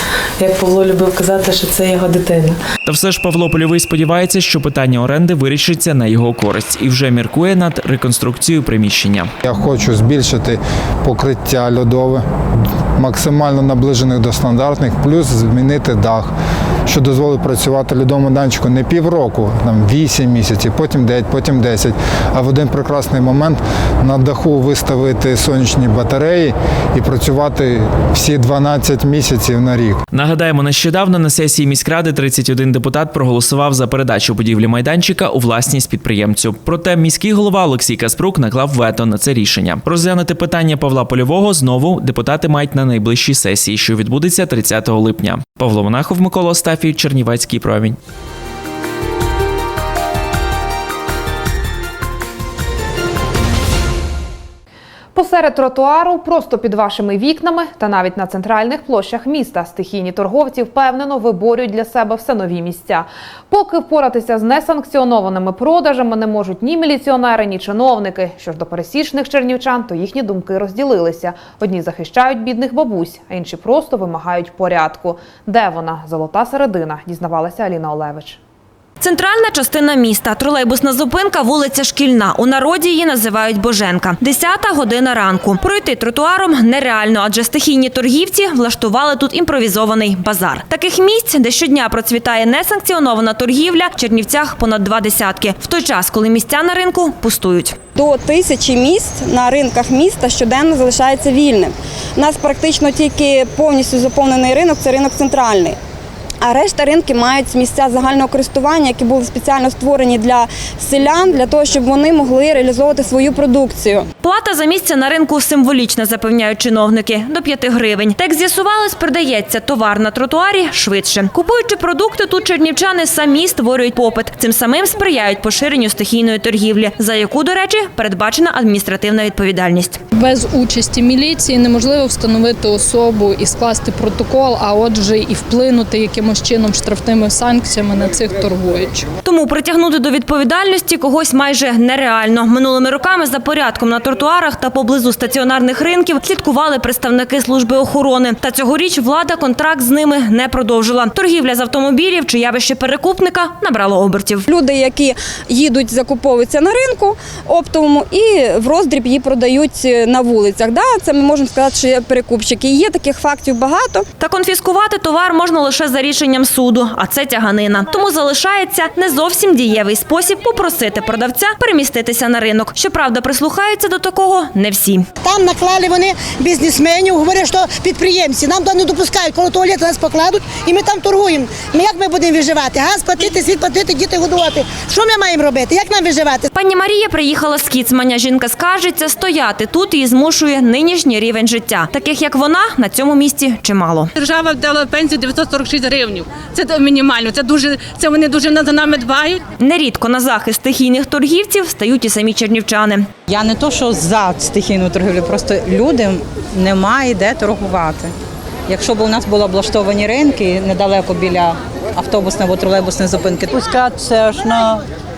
як Павло любив казати, що це його дитина. Та все ж Павло Польовий сподівається, що питання оренди вирішиться на його користь і вже міркує над реконструкцією приміщення. Я хочу збільшити покриття льодове, максимально наближених до стандартних, плюс змінити дах, що дозволить працювати льодовому майданчику не півроку, там 8 місяців, потім 9, потім 10, а в один прекрасний момент на даху виставити сонячні батареї і працювати всі 12 місяців на рік. Нагадаємо, нещодавно на сесії міськради 31 депутат проголосував за передачу будівлі майданчика у власність підприємцю. Проте міський голова Олексій Каспрук наклав вето на це рішення. Розглянути питання Павла Польового знову депутати мають на найближчій сесії, що відбудеться 30 липня. Павло Монахов, Микола Остафій, Чернівецький промінь. Посеред тротуару, просто під вашими вікнами та навіть на центральних площах міста стихійні торговці впевнено виборюють для себе все нові місця. Поки впоратися з несанкціонованими продажами не можуть ні міліціонери, ні чиновники. Що ж до пересічних чернівчан, то їхні думки розділилися. Одні захищають бідних бабусь, а інші просто вимагають порядку. Де вона золота середина? Дізнавалася Аліна Олевич. Центральна частина міста. Тролейбусна зупинка вулиця Шкільна. У народі її називають Боженка. Десята година ранку. Пройти тротуаром нереально, адже стихійні торгівці влаштували тут імпровізований базар. Таких місць, де щодня процвітає несанкціонована торгівля, в Чернівцях понад два десятки. В той час, коли місця на ринку пустують. До тисячі місць на ринках міста щоденно залишається вільним. У нас практично тільки повністю заповнений ринок це ринок центральний. А решта ринки мають місця загального користування, які були спеціально створені для селян, для того, щоб вони могли реалізовувати свою продукцію. Плата за місце на ринку символічна, запевняють чиновники, до 5 гривень. Так з'ясувалось, продається товар на тротуарі швидше. Купуючи продукти, тут чернівчани самі створюють попит. Цим самим сприяють поширенню стихійної торгівлі, за яку, до речі, передбачена адміністративна відповідальність. Без участі міліції неможливо встановити особу і скласти протокол, а отже, і вплинути якимось чином штрафними санкціями на цих торгуючих. Тому притягнути до відповідальності когось майже нереально. Минулими роками за порядком на тротуарах та поблизу стаціонарних ринків слідкували представники служби охорони. Та цьогоріч влада контракт з ними не продовжила. Торгівля з автомобілів чи явище перекупника набрало обертів. Люди, які їдуть, закуповуються на ринку оптовому і в роздріб її продають е, на вулицях. Да, це ми можемо сказати, що є перекупщики. І є таких фактів багато. Та конфіскувати товар можна лише за рішенням суду, а це тяганина. Тому залишається не зовсім дієвий спосіб попросити продавця переміститися на ринок. Щоправда, прислухаються до такого не всі. Там наклали вони бізнесменів, говорять, що підприємці нам не допускають, коли туалет нас покладуть, і ми там торгуємо. Ми як ми будемо виживати? Газ платити, світ платити, діти годувати. Що ми маємо робити? Як нам виживати? Пані Марія приїхала з Кіцманя. Жінка скаржиться, стояти тут її змушує нинішній рівень життя. Таких як вона на цьому місці чимало. Держава дала пенсію 946 гривень. Гривнів. Це мінімально. Це дуже це вони дуже за нами дбають. Нерідко на захист стихійних торгівців стають і самі чернівчани. Я не то, що за стихійну торгівлю, просто людям немає де торгувати. Якщо б у нас були облаштовані ринки недалеко біля автобусної або тролейбусної зупинки, то Спускатися аж на